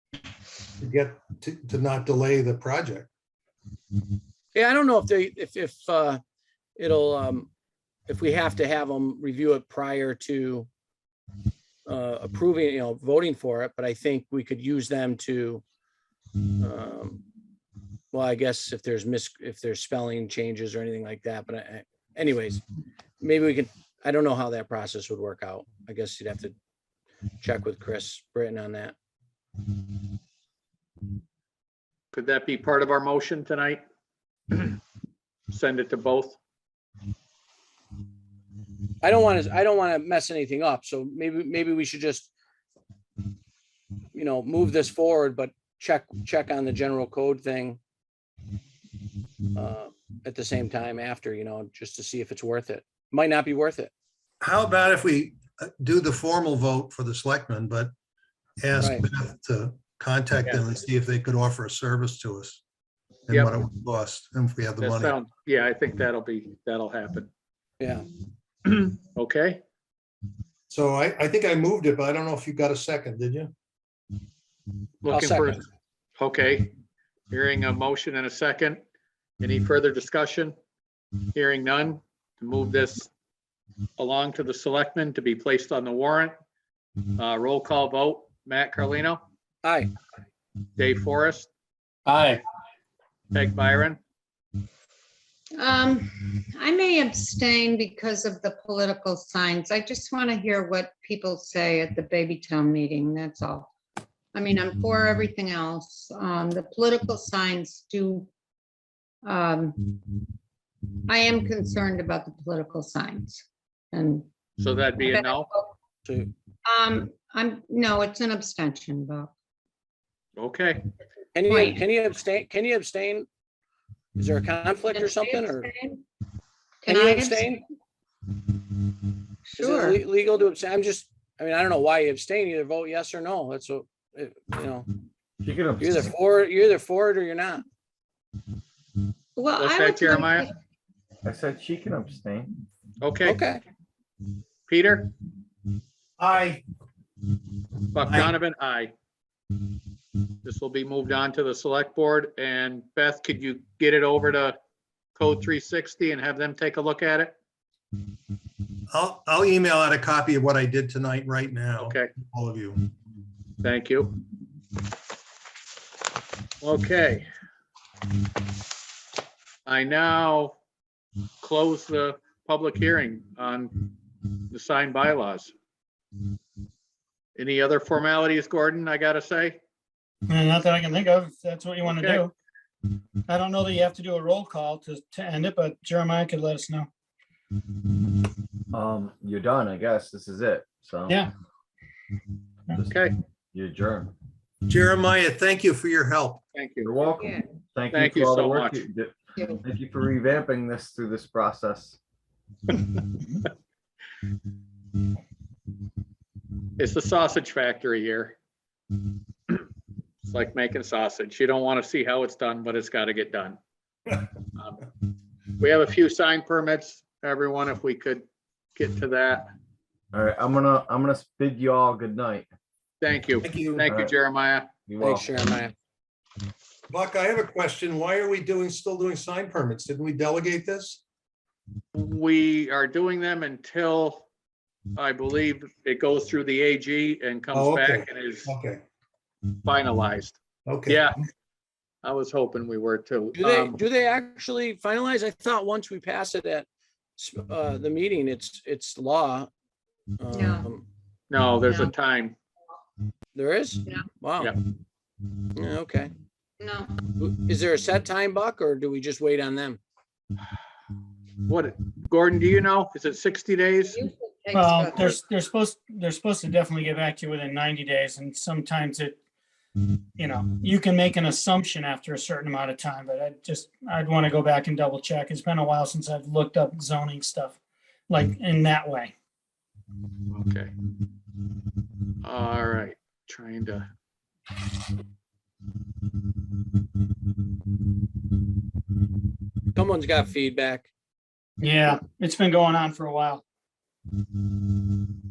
to get, to, to not delay the project. Yeah, I don't know if they, if, if, uh, it'll, um, if we have to have them review it prior to uh, approving, you know, voting for it, but I think we could use them to, um, well, I guess if there's mis, if there's spelling changes or anything like that, but I- I- anyways, maybe we could, I don't know how that process would work out. I guess you'd have to check with Chris Britton on that. Could that be part of our motion tonight? Send it to both? I don't want to, I don't want to mess anything up, so maybe, maybe we should just, you know, move this forward, but check, check on the general code thing uh, at the same time after, you know, just to see if it's worth it. Might not be worth it. How about if we uh, do the formal vote for the selectmen, but ask Right. Beth to contact them and see if they could offer a service to us? And Yep. what it would cost, and if we have the That money. sound, yeah, I think that'll be, that'll happen. Yeah. Okay, So I, I think I moved it, but I don't know if you got a second, did you? looking for, okay. Hearing a motion and a second. Any further discussion? Hearing none, to move this along to the selectmen to be placed on the warrant. Uh, roll call vote, Matt Carlino, Aye. Dave Forrest. Aye. Peg Byron, Um, I may abstain because of the political signs. I just want to hear what people say at the baby town meeting, that's all. I mean, I'm for everything else. Um, the political signs do. Um, I am concerned about the political signs and, so that'd be a no? So, um, I'm, no, it's an abstention, Bob. Okay, can you, Right. can you abstain, can you abstain? Is there a conflict or something, or Can can you I abstain? Is it Sure. le- legal to abstain? I'm just, I mean, I don't know why you abstain, either vote yes or no, that's what, uh, you know, You can you're either for, you're either for it or you're not. Well, What's I that, would. Jeremiah? like to- I said she can abstain. okay. Okay. Peter, Aye. Buck Aye. Donovan, aye. This will be moved on to the select board and Beth, could you get it over to Code three sixty and have them take a look at it? I'll, I'll email out a copy of what I did tonight, right now. Okay, All of you. thank you. Okay. I now close the public hearing on the signed bylaws. Any other formalities, Gordon, I gotta say? Uh, Not that I can think of, if that's what you want to Okay. do. I don't know that you have to do a roll call to, to end it, but Jeremiah could let us know. Um, you're done, I guess. This is it. So. Yeah. Just- Okay, You adjourn. Jeremiah, thank you for your help. thank You're you. Yeah. welcome. Thank Thank you you for all the so work much. you did. Yeah. Thank you for revamping this through this process. It's the sausage factory here. It's like making sausage. You don't want to see how it's done, but it's got to get done. Um, We have a few sign permits, everyone, if we could get to that. All right, I'm gonna, I'm gonna bid you all good night. Thank you. Thank you. Thank you, Jeremiah. Be well. Thanks, Jeremiah. Buck, I have a question. Why are we doing, still doing sign permits? Didn't we delegate this? We are doing them until I believe it goes through the AG and Oh, comes okay. back and is Okay, finalized. okay. Yeah. I was hoping we were too. Do they, Um, do they actually finalize? I thought once we pass it at s- uh, the meeting, it's, it's law. Um, No, there's a No. time. There is? Yeah. Wow. Yeah. Yeah, Okay. No, Is there a set time, Buck, or do we just wait on them? What, Gordon, do you know? Is it 60 days? usually takes Well, about- they're, they're supposed, they're supposed to definitely get back to you within ninety days and sometimes it, you know, you can make an assumption after a certain amount of time, but I just, I'd want to go back and double check. It's been a while since I've looked up zoning stuff like in that way. Okay. All right, trying to. Someone's got feedback. Yeah, it's been going on for a while.